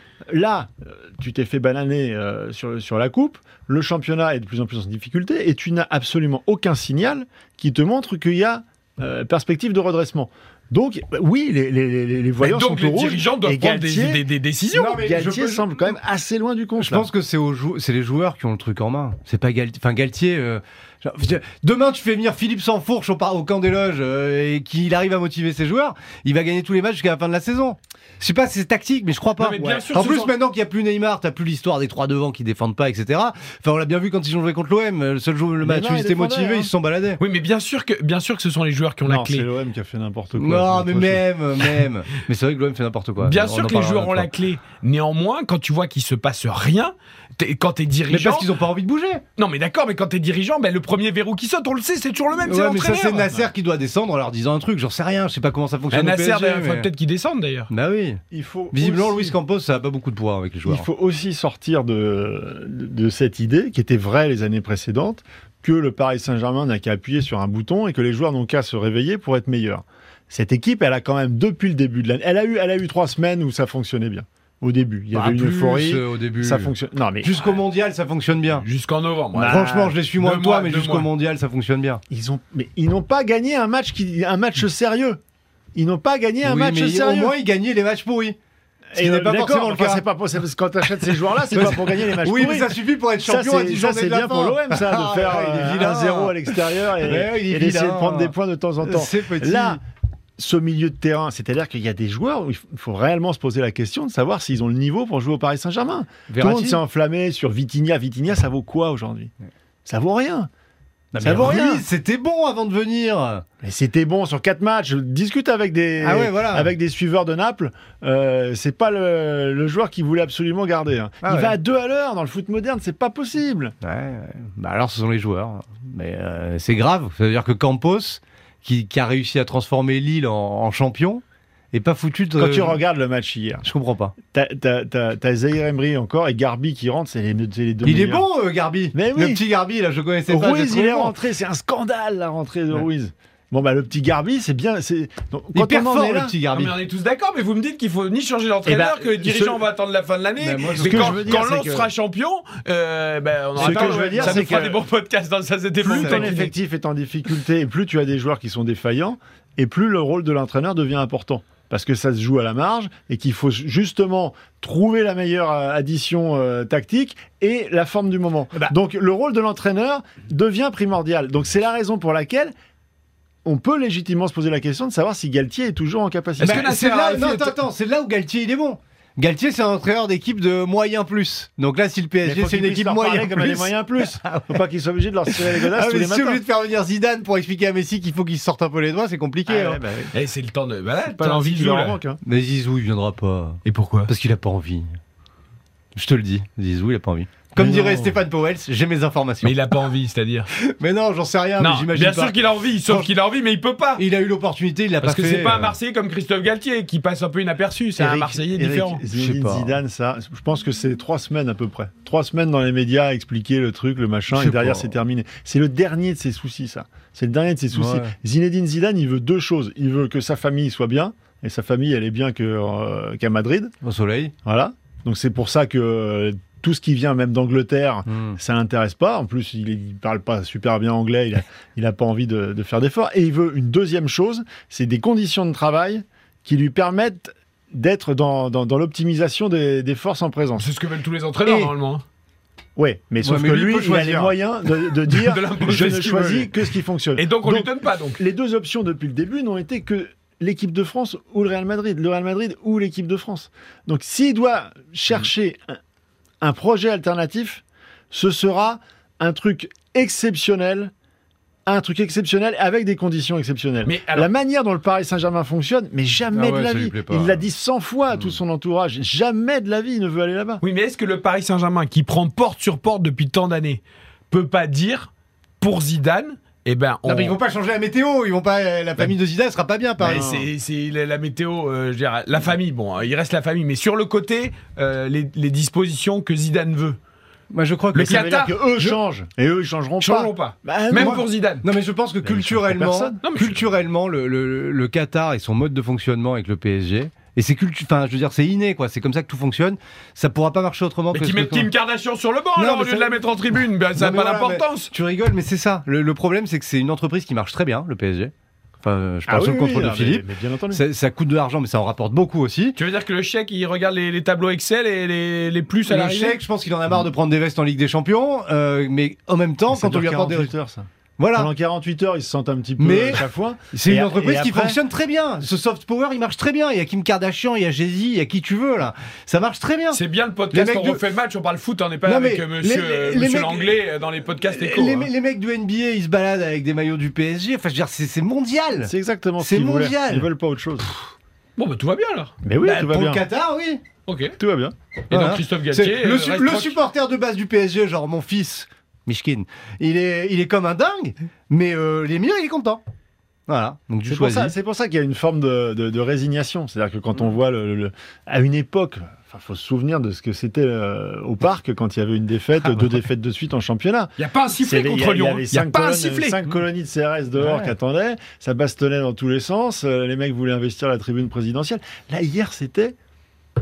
Là, euh, tu t'es fait bananer euh, sur, sur la coupe, le championnat est de plus en plus en difficulté et tu n'as absolument aucun signal qui te montre qu'il y a euh, perspective de redressement. Donc, bah, oui, les, les, les- les Et voyants donc sont au les rouge. dirigeants doivent et prendre des, Galtier- des- des décisions. Non, mais je Galtier peux- semble quand même assez loin du compte. Je là. pense que c'est aux jou- c'est les joueurs qui ont le truc en main. C'est pas Galtier. Enfin, Galtier, euh, Genre, je- Demain, tu fais venir Philippe Sansfourche au, par- au camp des loges euh, et qu'il arrive à motiver ses joueurs, il va gagner tous les matchs jusqu'à la fin de la saison. Je sais pas si c'est tactique, mais je crois pas. Non, mais bien sûr, en ce plus, sont- maintenant qu'il n'y a plus Neymar, t'as plus l'histoire des trois devants qui défendent pas, etc. Enfin, on l'a bien vu quand ils ont joué contre l'OM, euh, le seul jour où le match Neymar, où il ils étaient défendait, motivés, hein. ils se sont baladés. Oui, mais bien sûr que, bien sûr que ce sont les joueurs qui ont la Non, c'est clé. l'OM qui a fait n'importe quoi. Non, c'est autre mais chose. même, même. Mais c'est vrai que l'OM fait n'importe quoi. Bien On en sûr que les parlera joueurs une ont autre la fois. clé. Néanmoins, quand tu vois qu'il se passe rien, t'es- quand t'es Mais dirigeant, parce qu'ils ont pas envie de bouger. non mais d'accord, mais quand t'es dirigeant, ben, le premier verrou qui saute, on le sait, c'est toujours le même, c'est Ouais, mais ça, c'est l'entraîneur. Nasser qui doit descendre en leur disant un truc. J'en sais rien, je sais pas comment ça Un fonctionne. au Nasser, PSG, d'ailleurs, il mais- faudrait peut-être qu'il descende d'ailleurs. Bah oui. Il faut Visiblement, aussi- Luis Campos, ça a pas beaucoup de pouvoir avec les Il joueurs. faut aussi sortir de, de, de cette idée qui était vraie les années précédentes que le Paris Saint-Germain n'a qu'à appuyer sur un bouton et que les joueurs n'ont qu'à se réveiller pour être meilleurs. Cette équipe, elle a quand même depuis le début de l'année, elle a eu, elle a eu trois semaines où ça fonctionnait bien. Au début, il y Bah, avait une plus, euphorie, euh, au début. ça fonctionne. Non mais Jusqu'au mondial, ça fonctionne bien. Jusqu'en novembre. Bah, Franchement, je les suis moins deux que toi, mois, mais deux jusqu'au mois. mondial, ça fonctionne bien. ils ont, mais ils n'ont pas gagné un match qui, un match sérieux. Ils n'ont pas gagné un Oui, match mais au sérieux. moins, ils gagnaient les matchs pourris. ce qui Et, n'est euh, pas d'accord, forcément le enfin, cas. c'est pas pour- c'est- quand tu achètes ces joueurs-là, c'est pas pour gagner les matchs. oui, mais pourris. ça suffit pour être champion ça, à c'est- 10 ça, journées c'est de la bien fin. pour l'OM, ça, Ah, de faire ouais, il est euh, vilain. 1-0 à l'extérieur et, Ouais, il est et d'essayer vilain. de prendre des points de temps en temps. C'est petit. Là, ce milieu de terrain, c'est-à-dire qu'il y a des joueurs où il faut- il faut réellement se poser la question de savoir s'ils ont le niveau pour jouer au Paris Saint-Germain. Tout le monde Verratti. s'est enflammé sur Vitinha. Vitinha, ça vaut quoi aujourd'hui Ça vaut rien. Non, ça mais vaut Ruiz, rien. C'était bon avant de venir. Mais c'était bon sur quatre matchs. Je discute avec des, Ah ouais, voilà. avec des suiveurs de Naples. Euh, c'est pas le, le joueur qui voulait absolument garder. hein. Ah Il ouais. va à deux à l'heure dans le foot moderne, c'est pas possible. Ouais, ouais. Bah alors ce sont les joueurs. Mais euh, c'est grave. Ça veut dire que Campos, qui, qui a réussi à transformer Lille en, en champion, est pas foutu de. Quand tu regardes le match hier, Je comprends pas. T'as- T'as t'as- t'as Zaïre Emery encore et Garbi qui rentre, c'est les, c'est les deux. Il est meilleurs. bon, euh, Garbi. Mais oui. Le petit Garbi, là, je connaissais pas. je le Ruiz, il trouvais est bon. rentré, c'est un scandale la rentrée de Ouais. Ruiz. Bon bah le petit Garbi, c'est bien. c'est- donc, Il quand perd on en fort, est là, le petit Non, Garbi. Ah, mais on est tous d'accord, mais vous me dites qu'il faut ni changer l'entraîneur, Eh ben, que les dirigeants ce- vont attendre la fin de l'année. Ben, moi, ce mais que quand, je veux dire, quand c'est Lens que- sera champion, euh, ben, on Ce aura que pas- je veux dire, ça c'est nous fera que- des bons podcasts dans ça, c'était plus pour ton taquiner. effectif est en difficulté et plus tu as des joueurs qui sont défaillants et plus le rôle de l'entraîneur devient important. Parce que ça se joue à la marge et qu'il faut justement trouver la meilleure euh, addition euh, tactique et la forme du moment. Eh ben- Donc le rôle de l'entraîneur devient primordial. Donc c'est la raison pour laquelle on peut légitimement se poser la question de savoir si Galtier est toujours en capacité. Est-ce Bah, que Nasser c'est là, Al-Khelaifi non, est- attends, attends, c'est là où Galtier il est bon. Galtier c'est un entraîneur d'équipe de moyen plus. Donc là si le Mais PSG faut c'est qu'il puisse une équipe leur parler moyen comme elle est plus. moyen plus. Faut pas qu'ils soient obligés de leur tirer les godasses Ah, tous mais les si au matins. lieu de faire venir Zidane pour expliquer à Messi qu'il faut qu'il se sorte un peu les doigts, c'est Ah, compliqué. hein. bah Eh, c'est le temps de. Voilà, Pas l'envie qui leur manque. hein. Mais Zizou il viendra pas. Et pourquoi Parce qu'il a pas envie. Je te le dis, Zizou, il a pas envie. Comme Mais dirait non. Stéphane Powels, j'ai mes informations. Mais Mais, il a pas envie, c'est-à-dire. non, j'en sais Ah, rien, mais non, j'imagine bien pas. sûr qu'il a envie, sauf Quand- qu'il a envie, mais il peut pas. Il a eu l'opportunité, il l'a Parce pas que fait. c'est pas un euh. Marseillais comme Christophe Galtier qui passe un peu inaperçu, c'est un Eric- Marseillais Eric différent. Je sais Zinedine pas. Zidane, ça, je pense que c'est trois semaines à peu près. Trois semaines dans les médias à expliquer le truc, le Je machin, sais et derrière pas. c'est terminé. C'est le dernier de ses soucis, ça. C'est le dernier de ses soucis. Ouais. Zinedine Zidane, il veut deux choses. Il veut que sa famille soit bien, et sa famille, elle est bien que, euh, qu'à Madrid. Au soleil. Voilà. Donc c'est pour ça que euh, tout ce qui vient même d'Angleterre, Hmm. ça l'intéresse pas. En plus, il, est- il parle pas super bien anglais. Il a, il a pas envie de, de faire d'efforts. Et il veut une deuxième chose, c'est des conditions de travail qui lui permettent d'être dans, dans, dans l'optimisation des, des forces en présence. C'est ce que veulent tous les entraîneurs Et- normalement. hein. Ouais, mais sauf mais que lui, il lui, peut il, a choisir. les moyens de, de dire De l'imposer je ce ne qu'il choisis veut. que ce qui fonctionne. Et donc on lui Donc, donne pas donc. les deux options depuis le début n'ont été que l'équipe de France ou le Real Madrid, le Real Madrid ou l'équipe de France. Donc s'il doit chercher un, un projet alternatif, ce sera un truc exceptionnel, un truc exceptionnel avec des conditions exceptionnelles. Mais alors- La manière dont le Paris Saint-Germain fonctionne, mais jamais Ah ouais, de la ça lui vie. plaît pas. Hmm. il l'a dit 100 fois à tout son entourage, jamais de la vie il ne veut aller là-bas. Oui, mais est-ce que le Paris Saint-Germain, qui prend porte sur porte depuis tant d'années, peut pas dire pour Zidane, eh ben, on. Non, mais ils vont pas changer la météo, ils vont pas. La famille de Zidane sera pas bien, par Mais c'est- c'est la, la météo, euh, je veux dire, la famille, bon, hein, il reste la famille, mais sur le côté, euh, les, les dispositions que Zidane veut. Moi, je crois que. Le Ça veut Qatar, dire que eux changent et eux ils changeront changeons pas. pas. Bah, Même moi- pour Zidane. Non mais je pense que je culturellement, pense que personne. Non, mais je- culturellement le, le- le Qatar et son mode de fonctionnement avec le PSG et c'est cultu- enfin je veux dire c'est inné quoi, c'est comme ça que tout fonctionne, ça pourra pas marcher autrement Mais que qu'ils ce mettent que- Kim Kardashian sur le banc, Non, alors, au mais lieu ça- de la mettre en tribune, ben, ça Non, n'a mais pas voilà, d'importance. mais Tu rigoles mais c'est ça. Le, le problème c'est que c'est une entreprise qui marche très bien le PSG. Enfin, euh, je Ah pense oui, au contrôle oui, de ah, mais- Philippe. mais bien entendu. Ça, ça coûte de l'argent, mais ça en rapporte beaucoup aussi. Tu veux dire que le chèque, il regarde les, les tableaux Excel et les, les plus à Le l'arrivée chèque, je pense qu'il en a marre de prendre des vestes en Ligue des Champions, euh, mais en même temps, Ça quand on dure lui apporte des 48 heures, ça. voilà, Pendant 48 heures, ils se sentent un petit peu Mais- à chaque fois. c'est Et une a- entreprise et qui après- fonctionne très bien. Ce soft power, il marche très bien. Il y a Kim Kardashian, il y a Jay-Z, il y a qui tu veux là. Ça marche très bien. C'est bien le podcast, Les mecs on de- refait le match, on parle foot, on n'est pas Non, avec mais euh, monsieur, les- euh, les monsieur mecs- Langlais euh, dans les podcasts éco. Les, hein. me- les mecs du NBA, ils se baladent avec des maillots du PSG. Enfin, je veux dire, c'est c'est mondial. C'est exactement ce C'est qu'ils voulaient. mondial. Ils veulent pas autre chose. Bon, bah tout va bien alors. Mais oui, Bah, tout va pour bien. le Qatar, oui. Ok. Et Tout va bien. donc Voilà. Christophe C'est Galtier. euh, le, su- reste le tranquille. supporter de base du PSG, genre mon fils, Mishkin, il est, il est comme un dingue, mais euh, les miens, il est content. Voilà, donc tu C'est pour, choisis. ça, c'est pour ça qu'il y a une forme de, de- de résignation. C'est-à-dire que quand on voit le, le- à une époque, il faut se souvenir de ce que c'était euh, au parc quand il y avait une défaite, deux défaites de suite en championnat. Il n'y a pas un sifflet C'est- il y a- contre il y Lyon. hein. avait Il n'y a cinq pas un colonnes- sifflet. Cinq colonies de CRS dehors Ouais. qui attendaient, ça bastonnait dans tous les sens, euh, les mecs voulaient investir la tribune présidentielle. Là, hier, c'était